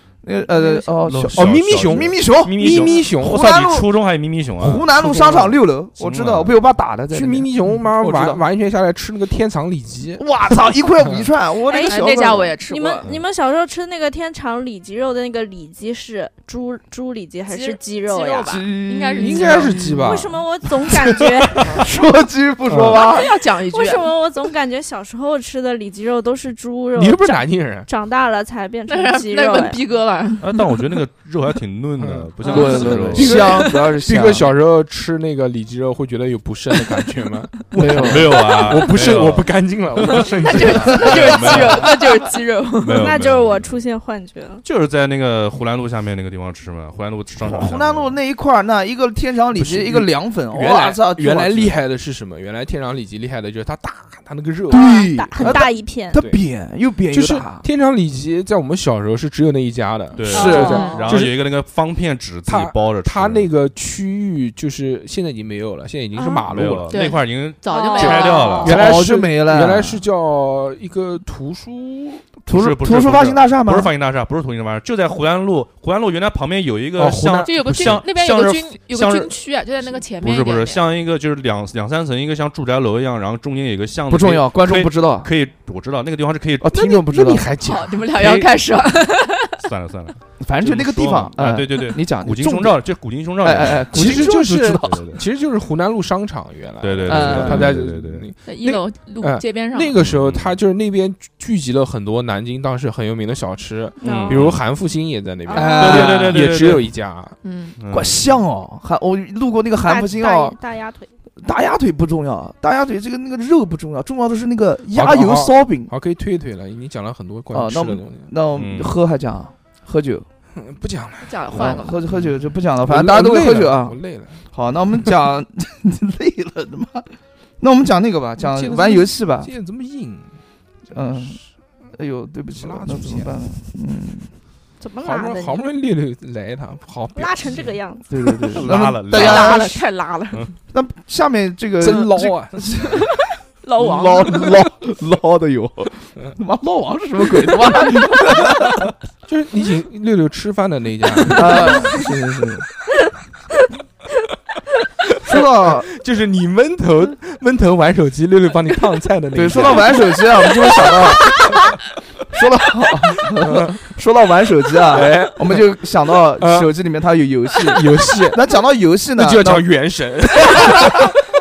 那个呃哦小小哦咪咪小熊咪咪熊，咪咪熊咪熊，我湖操，南你路初中还有咪咪熊啊湖？南路商场六楼，我知道，我被我爸打的，在去那咪边。咪熊妈我知道玩玩一圈下来吃那个天长里脊，哇操，一块五一串，我那个哎小那时家候我也吃你过。们你们小时候吃那个天长里脊肉的那个里脊是猪猪里脊还是鸡肉鸡呀肉？吧鸡应该是应该是鸡吧？为什么我总感 觉？ 说鸡不说蛙非，要讲一句为，什么我总感觉小时候吃的里脊肉都是猪肉？你是不是长南京人？啊长大了才变成那是鸡肉哎那呀问？逼哥了。啊，但我觉得那个肉还挺嫩的嗯，不像对那个对肉对啊香，主要是啊毕香。哥小时候吃那个里脊肉会觉得有不适的感觉吗？没有没有啊， 我不是，没有我不干净了，我不是。那就是 鸡肉，那就是鸡肉。没有，那没就是有我出现幻觉了。就是在那个湖南路下面那个地方吃嘛，湖南路商场下面。湖南路那一块儿，那一个天长里不脊，是一个凉粉，原来哇操，原来巨好吃厉害的是什么？原来天长里脊厉害的就是它大，它那个肉。对大很大一片，它对扁又扁就又是大，天长里脊，在我们小时候是只有那一家的，对，是哦然就后是有一个那个方片纸自己包着吃，它那个区域就是现在已经没有了，现在已经是马路没有了。了，对那块儿已经早就没拆有掉了原来早是就没了，原来是叫一个图书图不书是不是图书发行大厦吗？不是发型大厦，不是同一个玩意儿，就在湖南路，湖南路原来旁边有一哦个湖南像就有个军像那边有像个是军有像个是军区啊，就在那个前不面是一不点点。是像一个就是两两三层，一个像住宅楼一样，然后中间有一个巷子，不重，要，观众可以不知道可以我知道那个地方是可以哦，听众不知那道你，还好讲，你们俩要开始了。算了 算了，反正就那个地方就，是说嘛啊，嗯对，对对，你讲古今重胸点罩就古今胸罩，哎哎哎，其实就是知道对对对其实就是湖南路商场原来。对对对嗯对，他在对对对对。在一楼路哎街边上，那个时候，他就是那边聚聚集了很多南京当时很有名的小吃，嗯比如韩复兴也在那边，哎对对对对对也只有一家。嗯，嗯管像哦，韩我路过那个韩大福兴哦，大大鸭腿，大鸭腿不重要，大鸭腿这个那个肉不重要，重要的是那个好鸭好油好烧饼。好，可以退一退了，已经讲了很多关哦于吃那的我们东西，那我们嗯喝还讲啊喝酒，嗯不讲了，不讲了啊换 哦个吧。喝喝酒就不讲了，我反正大家都会累了喝酒啊我。累了，好，那我们讲累了他妈，那我们讲那个吧，讲这个玩是游戏吧。现在这么硬，嗯，哎呦，对不起，拉那出怎去么办呢？嗯，怎么好拉不容的易？好不容易溜溜来一趟，好呃表拉成这个样子，对对对， 拉那了么大太家拉了，太拉嗯了，那下面这个真这捞啊！ 捞王捞捞捞的有，他妈捞王是什么鬼？他妈 就是你请六六吃饭的 那一家，啊，是是是。说到就是你闷 头闷头玩手机，六六帮你烫菜的那一家对，说到玩手机啊，我们就会想到，说到说到玩手机啊，我们就想到啊手机里面它有 游戏。游戏，那讲到游戏呢，那就要那叫原神。